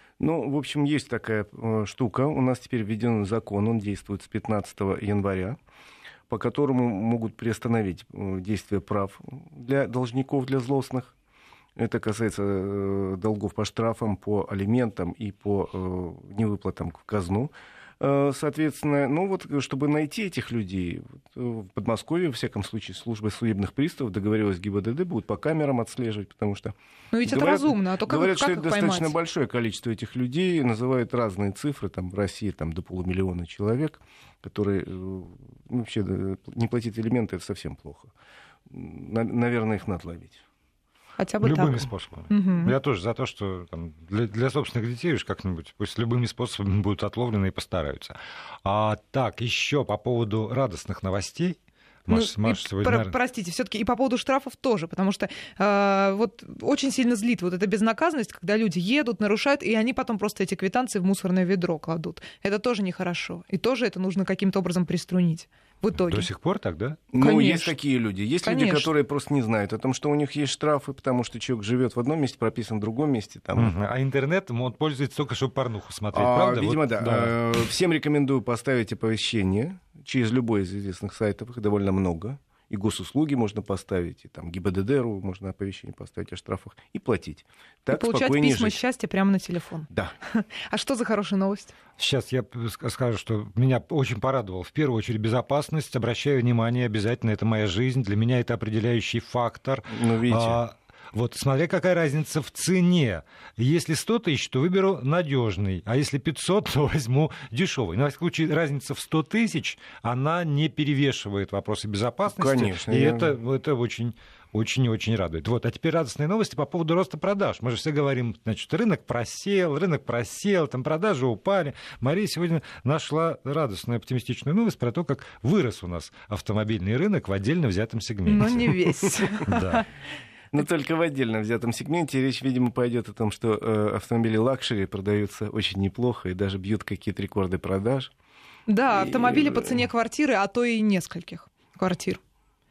Ну, в общем, есть такая э, штука. У нас теперь введен закон, он действует с 15 января по которому могут приостановить э, действие прав для должников, для злостных. Это касается э, долгов по штрафам, по алиментам и по невыплатам в казну. Э, соответственно, ну вот, чтобы найти этих людей, э, в Подмосковье, во всяком случае, служба судебных приставов договорилась ГИБДД, будут по камерам отслеживать, потому что... Ну ведь говорят, это разумно, а то как, Говорят, как что это поймать? достаточно большое количество этих людей, называют разные цифры, там в России там, до полумиллиона человек, которые э, ну, вообще не платить элементы, это совсем плохо. Наверное, их надо ловить. Хотя бы любыми так. способами. Угу. Я тоже за то, что там, для, для собственных детей уж как-нибудь пусть любыми способами будут отловлены и постараются. А, так, еще по поводу радостных новостей. Маш, ну, Маш, сегодня, про. Простите, все-таки и по поводу штрафов тоже, потому что э, вот очень сильно злит вот эта безнаказанность, когда люди едут, нарушают, и они потом просто эти квитанции в мусорное ведро кладут. Это тоже нехорошо. И тоже это нужно каким-то образом приструнить в итоге. До сих пор так, да? Ну, Конечно. есть такие люди. Есть Конечно. люди, которые просто не знают о том, что у них есть штрафы, потому что человек живет в одном месте, прописан в другом месте. Там... Угу. А интернетом он пользуется только, чтобы порнуху смотреть, а, правда? Видимо, вот, да. да. Э, всем рекомендую поставить оповещение через любой из известных сайтов, их довольно много и госуслуги можно поставить, и там ГИБДДРу можно оповещение поставить о штрафах и платить. Так и получать письма жить. счастья прямо на телефон. Да. А что за хорошая новость? Сейчас я скажу, что меня очень порадовал. В первую очередь безопасность. Обращаю внимание, обязательно это моя жизнь. Для меня это определяющий фактор. Ну, видите. А, вот смотря какая разница в цене. Если 100 тысяч, то выберу надежный, а если 500, то возьму дешевый. Но в случае разница в 100 тысяч, она не перевешивает вопросы безопасности. Конечно. И я... это, это очень очень и очень радует. Вот, а теперь радостные новости по поводу роста продаж. Мы же все говорим, значит, рынок просел, рынок просел, там продажи упали. Мария сегодня нашла радостную, оптимистичную новость про то, как вырос у нас автомобильный рынок в отдельно взятом сегменте. Но не весь. Да. Но только в отдельно взятом сегменте. Речь, видимо, пойдет о том, что э, автомобили лакшери продаются очень неплохо и даже бьют какие-то рекорды продаж. Да, автомобили и... по цене квартиры, а то и нескольких квартир.